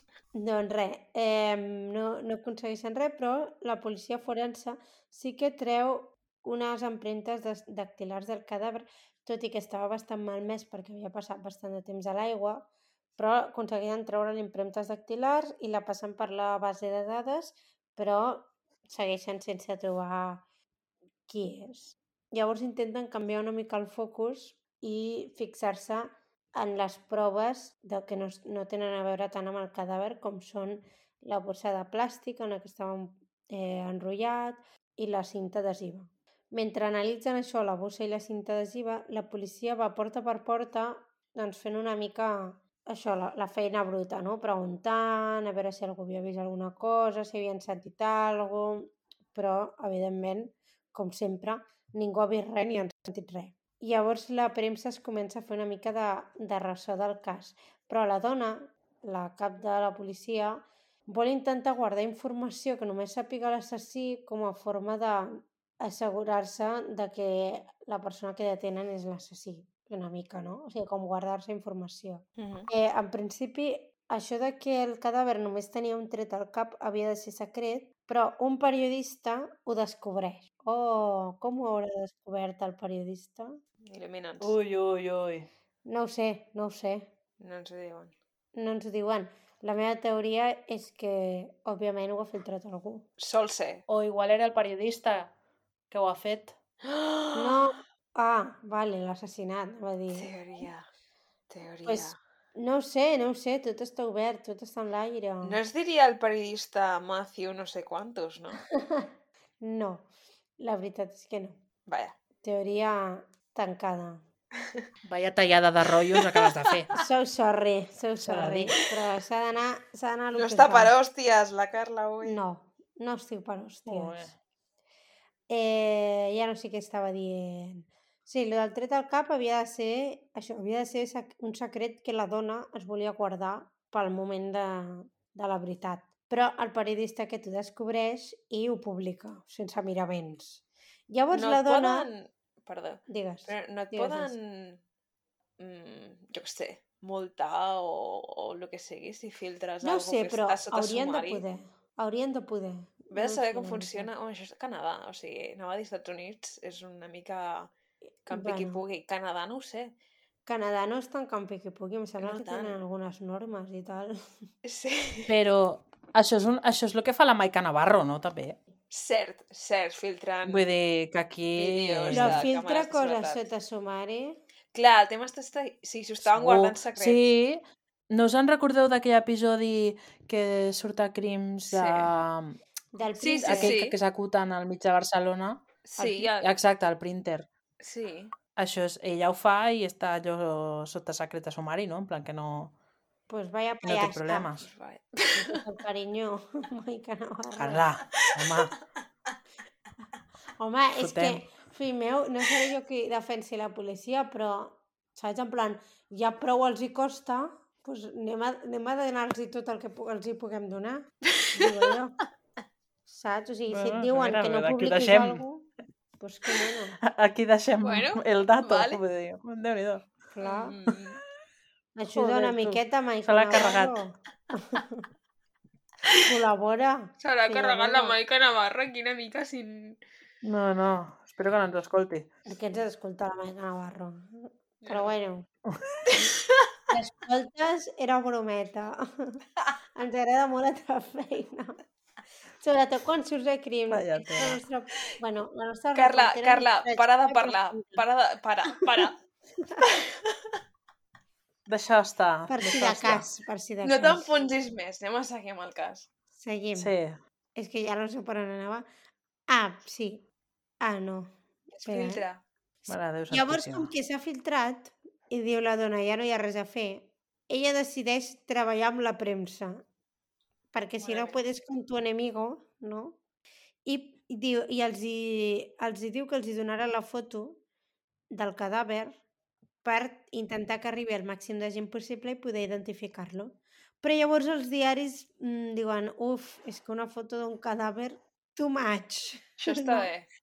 doncs res, eh, no, no aconsegueixen res, però la policia forense sí que treu unes empremtes des- dactilars del cadàver, tot i que estava bastant malmès perquè havia passat bastant de temps a l'aigua, però aconseguien treure empremtes dactilars i la passen per la base de dades, però segueixen sense trobar qui és. Llavors intenten canviar una mica el focus i fixar-se en les proves de que no, es- no tenen a veure tant amb el cadàver com són la borsa de plàstic en la que estava eh, enrotllat i la cinta adhesiva. Mentre analitzen això, la bossa i la cinta adhesiva, la policia va porta per porta doncs fent una mica això, la, la feina bruta, no? Preguntant, a veure si algú havia vist alguna cosa, si havien sentit alguna però, evidentment, com sempre, ningú ha vist res ni han sentit res. Llavors la premsa es comença a fer una mica de, de ressò del cas, però la dona, la cap de la policia, vol intentar guardar informació que només sàpiga l'assassí com a forma d'assegurar-se de que la persona que detenen és l'assassí, una mica, no? O sigui, com guardar-se informació. Mm-hmm. Eh, en principi, això de que el cadàver només tenia un tret al cap havia de ser secret, però un periodista ho descobreix. Oh, com ho haurà descobert el periodista? Il·lumina'ns. Ui, ui, ui. No ho sé, no ho sé. No ens ho diuen. No ens ho diuen. La meva teoria és que, òbviament, ho ha filtrat algú. Sol ser. O igual era el periodista que ho ha fet. No! Ah, vale, l'assassinat, va dir. Teoria. Teoria. Pues- No ho sé, no ho sé, tot està obert, tot està en l'aire. No es diria el periodista Matthew no sé quantos, no? no, la veritat és que no. Vaja. Teoria tancada. Vaya tallada de rotllos acabes de fer. Sou sorry, sou S'ha de sorry, dir. però s'ha d'anar s'ha d'anar a lo No que Mm. està es per va. hòsties, la Carla, avui. No, no estic per Molt bé. hòsties. Eh, ja no sé què estava dient. Sí, el del tret al cap havia de ser, això, havia de ser sec- un secret que la dona es volia guardar pel moment de, de la veritat. Però el periodista que t'ho descobreix i ho publica, sense miraments. Llavors no la et dona... Poden... Perdó. Digues. Però no et Digues, digues. poden... Mm, jo què sé, multar o, o el que sigui si filtres No ho algo sé, que però està sota haurien de sumari. poder. Haurien de poder. Ves No a ho saber sé, com la veritat. funciona... Home, això és Canadà, o sigui, Nova dels Estats Units és una mica que en piqui Bueno. pugui. Canadà no ho sé. Canadà no és tan campi que pugui, em sembla No que tant. tenen algunes normes i tal. Sí. Però això és, un, això és el que fa la Maica Navarro, no? També. Cert, cert, filtrant. Vull dir que aquí... Doncs Vídeos Però de filtra càmeres de coses seguretat. sota sumari. Clar, el tema està... està- Si s'ho estaven guardant secret. Sí, no us en recordeu d'aquell episodi que surt a crims Sí. de... Del Sí, sí, príncep. aquell sí. Ah. que executen al mig de Barcelona? Sí, El- ja... Exacte, el printer. sí. Això és, ella ho fa i està allò sota secret a sumari, no? En plan que no, Pues vaya no té payasca. problemes. Pues vale. El carinyo. Maica Navarro. Carla, home, Home, és que, Fotem. fill meu, no seré jo qui defensi la policia, però, saps, en plan, ja prou els hi costa, doncs anem a, anem a donar-los tot el que pu- els hi puguem donar. Digo jo. Saps? O sigui, si et Bueno, diuen mira, que no mira, aquí ho publiquis deixem. alguna cosa, doncs que nena, aquí deixem Bueno, el dato. vale. Vull dir, Déu-n'hi-do. clar. Mm. Ajuda Joder, una tu. miqueta, Maica Se l'ha carregat. Navarro. Col·labora. S'haurà Sí, carregat la home. Maica Navarra aquí una mica sin... No, no, espero que no ens escolti. Que ens ha d'escoltar la Maica Navarro. Ja. Però bueno. Si Escoltes, era brometa. Ens agrada molt la teva feina. Sobretot quan surts de crims. Vaya Ets la tela. nostra... Bueno, la nostra Carla, reportera Carla, més para de tragèdia parlar. profunda. Para de... Para, para. Deixa estar. Per si deixa de estar. cas, per si de No cas. t'enfonsis més. Anem a seguir amb el cas. Seguim. Sí, És que ja no sé per on anava. Ah, sí. Ah, no. Es Espera, eh? filtra. mare de Déu Llavors, santíssima. com que s'ha filtrat i diu la dona, ja no hi ha res a fer, ella decideix treballar amb la premsa. Perquè si no Maravilla. puedes con tu enemigo, no? I, i diu, i els, hi, els hi diu que els hi donarà la foto del cadàver per intentar que arribi al màxim de gent possible i poder identificar-lo. Però llavors els diaris mm, diuen uf, és que una foto d'un cadàver too much. Això està No. bé.